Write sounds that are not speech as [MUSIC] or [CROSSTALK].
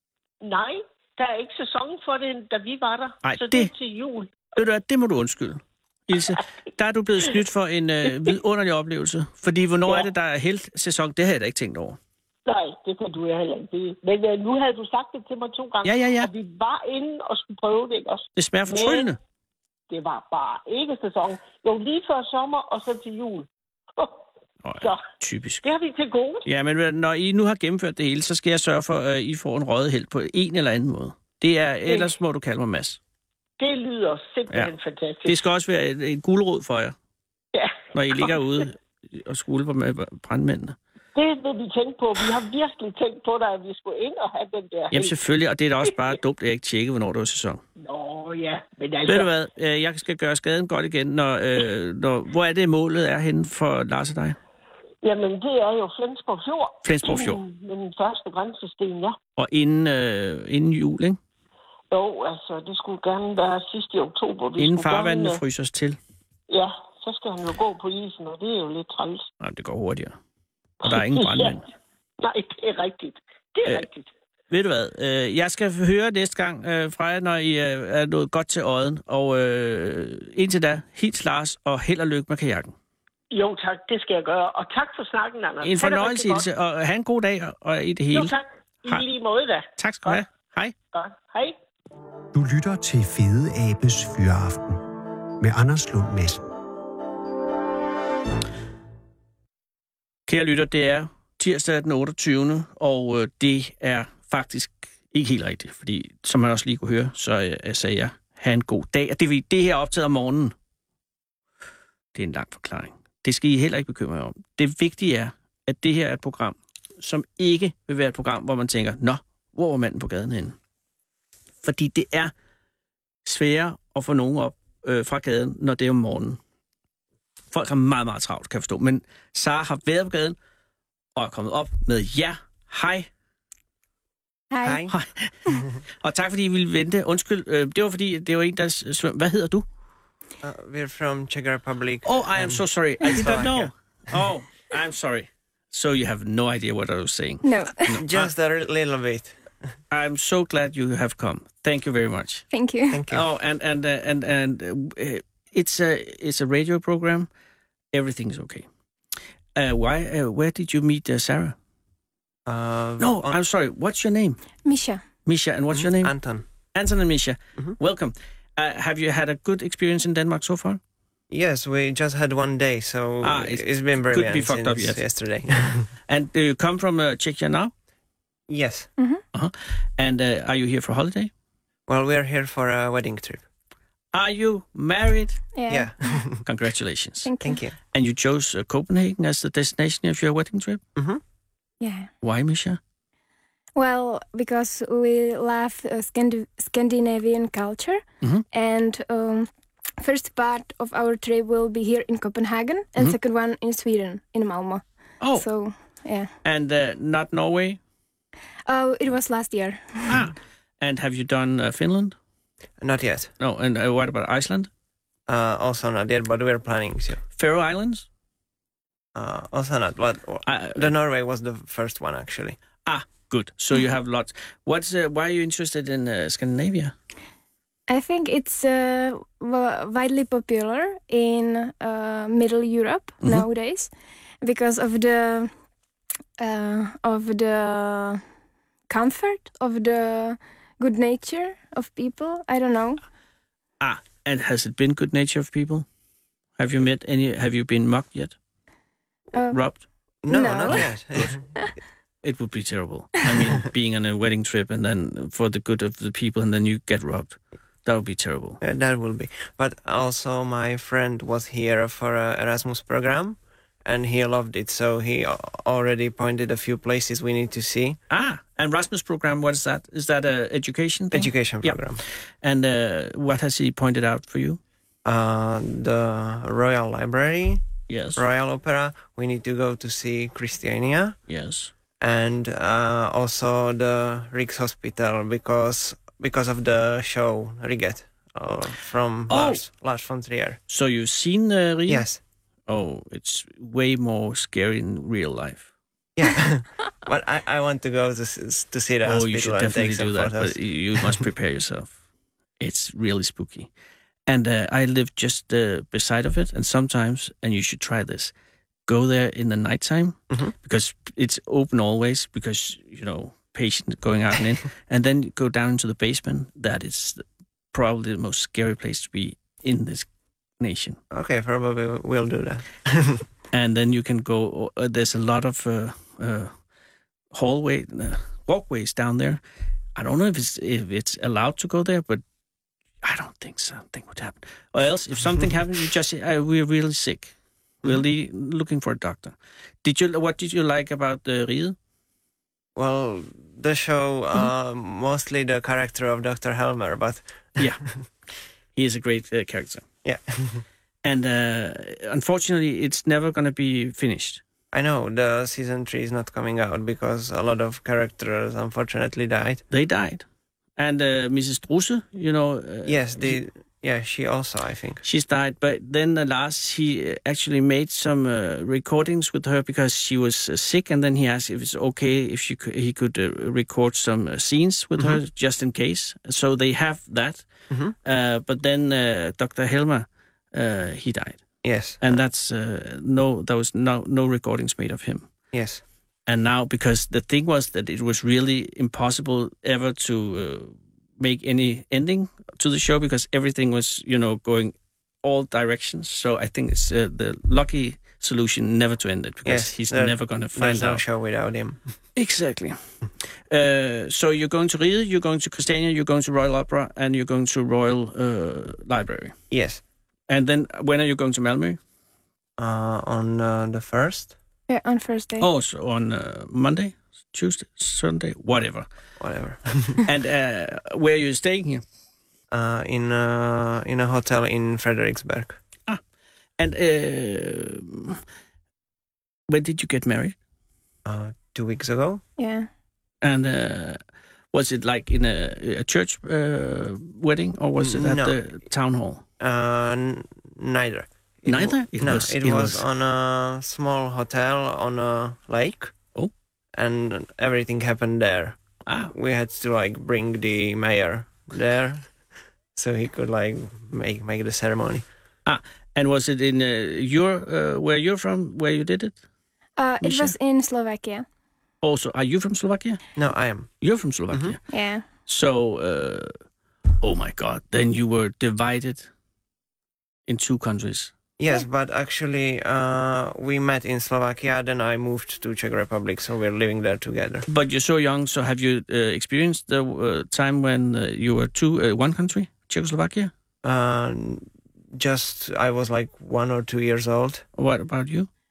Nej, der er ikke sæson for det, da vi var der. Ej, så det, det- er til jul. Ved du hvad, det må du undskylde. Ilse, der er du blevet snydt for en øh, vidunderlig oplevelse. Fordi hvornår ja. Ja. er det, der er helt-sæson? Det havde jeg da ikke tænkt over. Nej, det kan du jo heller ikke vide. Men øh, nu havde du sagt det til mig to gange, Ja, ja, ja. og vi var inde og skulle prøve det, ikke også? Det smager fortryllende. Det var bare ikke sæson. Jo, lige før sommer og så til jul. Nå, ja, [LAUGHS] Så typisk. det har vi til gode. Ja, men ved du, når I nu har gennemført det hele, så skal jeg sørge for, at I får en røget held på en eller anden måde. Det er, ellers må du kalde mig Mads. Det lyder simpelthen Ja. ja. fantastisk. Det skal også være en, en guldråd for jer, Ja. når I ligger ude og skulper med brandmændene. Det vil vi tænke på. Vi har virkelig tænkt på dig, at vi skulle ind og have den der... Jamen selvfølgelig, og det er da også bare dumt, at jeg ikke tjekke, hvornår det er sæson. Nå ja, men altså... Ved du hvad, øh, jeg skal gøre skaden godt igen, når, øh, når, hvor er det målet er henne for Lars og dig? Jamen, det er jo Flensborg Fjord. Flensborg Fjord. Med den første grænsesten, ja. Og inden, øh, inden jul, ikke? Jo, altså, det skulle gerne være sidst i oktober. Vi Inden skulle farvandene gerne, øh, fryser os til. Ja, så skal han jo gå på isen, og det er jo lidt træls. Nej, det går hurtigere. Og der er [LAUGHS] ingen brandmænd. Nej, det er rigtigt. Det er Øh, øh, rigtigt. Ved du hvad, øh, jeg skal høre næste gang øh, fra jer, når I øh, er nået godt til øjen. Og øh, indtil da, hils Lars, og held og lykke med kajakken. Jo, tak. Det skal jeg gøre. Og tak for snakken, Anders. En Ha' det fornøjelse, rigtig godt. Ilse, og have en god dag og- og i det hele. Jo, tak. Hej. I lige måde da. Tak skal du have. Hej. Godt. Hej. Du lytter til Fede Abes Fyraften med Anders Lund Madsen. Kære lytter, det er tirsdag den 28. Og øh, det er faktisk ikke helt rigtigt, fordi som man også lige kunne høre, så øh, jeg sagde jeg, have en god dag. Og det, vi- det her er optaget om morgenen. Det er en lang forklaring. Det skal I heller ikke bekymre jer om. Det vigtige er, at det her er et program, som ikke vil være et program, hvor man tænker, nå, hvor var manden på gaden henne? Fordi det er sværere at få nogen op øh, fra gaden, når det er om morgenen. Folk har meget, meget travlt, kan jeg forstå. Men Sara har været på gaden og er kommet op med jer. Hej. Hej. Hej. og tak, fordi I ville vente. Undskyld, øh, det var fordi, det var en, der s- svøm. Hvad hedder du? Uh, we're from Czech Republic. Um, Oh, I am so sorry. I did not know. Slovakia. Oh, I'm sorry. So you have no idea what I was saying. No, [LAUGHS] Just a little bit. I'm so glad you have come. Thank you very much. thank you. Thank you. Oh, and and uh, and and uh, it's a it's a radio program. Everything's okay. Uh, why? Uh, where did you meet uh, Sarah? Uh, No, on- I'm sorry. What's your name? [LAUGHS] Misha. Misha, Mm-hmm. and Mm-hmm. what's your name? Anton. Anton and Misha, welcome. Uh, have you had a good experience in Denmark so far? Yes, we just had one day, so Ah, it's- it's, it's been could be brilliant fucked up, since yes. [LAUGHS] yesterday. And do you come from uh, Czechia now? yes. And uh, are you here for holiday? Well, we're here for a wedding trip. Are you married? Yeah. Yeah. Congratulations. [LAUGHS] Thank you. Thank you. And you chose uh, Copenhagen as the destination of your wedding trip? Mm-hmm. Yeah. Why, Misha? Well, because we love uh, Scandi- Scandinavian culture, Mhm. and um, first part of our trip will be here in Copenhagen, and second one in Sweden, in Malmo. Oh, So, yeah. and uh, not Norway? Oh, it was last year. ah. And have you done uh, Finland? Not yet. No, and uh, what about Iceland? Uh, also not yet, but we're planning to. Faroe Islands? Uh, also not. But Uh, the Norway was the first one actually. ah, good. So Mm-hmm. you have lots. What's uh, Why are you interested in uh, Scandinavia? I think it's uh, wi- widely popular in uh, Middle Europe Mm-hmm. nowadays because of the uh, of the comfort of the good nature of people. I don't know. Ah, and has it been good nature of people? Have you met any? Have you been mocked yet? Uh, Robbed? No, No. not yet. It would be terrible. I mean, being on a wedding trip and then for the good of the people, and then you get robbed. That would be terrible. Uh, that will be. But also, my friend was here for a Erasmus program, and he loved it. So he al- already pointed a few places we need to see. Ah, and Rasmus program. What is that? Is that a education? Thing? Education Yeah. program. And uh, what has he pointed out for you? Uh, the Royal Library, Yes. Royal Opera. We need to go to see Christiania, Yes. and uh, also the Riggs Hospital because because of the show Riget uh, from Oh. Lars Lars von Trier. So you've seen uh, Rio? Yes. Oh, it's way more scary in real life. [LAUGHS] Yeah, [LAUGHS] but I, I want to go to, s- to see the oh, hospital you should and take definitely some do that, photos. but you must prepare yourself. It's really spooky. And uh, I live just uh, beside of it, and sometimes, and you should try this, go there in the nighttime Mhm. because it's open always because, you know, patients going out and in, and then go down into the basement. That is the- probably the most scary place to be in this nation. [LAUGHS] Okay, probably we'll do that. and then you can go. Uh, there's a lot of uh, uh, hallway uh, walkways down there. I don't know if it's if it's allowed to go there, but I don't think something would happen. Or else, if Mm-hmm. something happens, you just say, "Uh, "We're really sick. We're le- looking for a doctor." Did you? What did you like about uh, the Riet? Well, the show, Mm-hmm. uh, mostly the character of Dr. Helmer, but yeah, he is a great uh, character. Yeah, [LAUGHS] and uh, unfortunately, it's never going to be finished. I know the season three is not coming out because a lot of characters unfortunately died. They died, and uh, Mrs. Druse, you know. Uh, yes, they. yeah, she also, I think. She's died, but then alas, he uh, actually made some uh, recordings with her because she was uh, sick, and then he asked if it's okay if she could, he could uh, record some uh, scenes with her just in case. So they have that, Mhm. uh, but then uh, Dr. Helmer, uh, he died, Yes, and that's uh, no, there was no no recordings made of him. yes, and now because the thing was that it was really impossible ever to uh, make any ending to the show because everything was you know going all directions so i think it's uh, the lucky solution never to end it because yes. he's There- never going to find There's no out show without [LAUGHS] him. exactly uh, so you're going to Ried, you're going to Christiania, you're going to Royal Opera, and you're going to Royal uh, Library. Yes, And then when are you going to Malmö? uh, on uh, the first, Yeah, on first day. Oh, so on uh, Monday, Tuesday, Sunday, whatever. whatever, and uh, where are you staying here? uh, in uh, in a hotel in Frederiksberg. And uh, when did you get married? Uh, two weeks ago, Yeah. And uh, was it like in a, a church uh, wedding or was it at No. the town hall? uh, n- neither. It w- Neither. It no, was- it, it was, was- on a small hotel on a lake. Oh. and everything happened there. Ah, we had to like bring the mayor there so he could like make make the ceremony ah. And was it in uh, your uh, where you're from? Where you did it? Uh, it Misha? was in Slovakia. Also, are you from Slovakia? no i am You're from Slovakia. Mm-hmm. Yeah. So, uh, oh my God! Then you were divided in two countries. yes but actually uh we met in slovakia then i moved to czech republic so we're living there together But you're so young. So, have you uh, experienced the uh, time when uh, you were two, uh, one country, Czechoslovakia? um just i was like one or two years old What about you?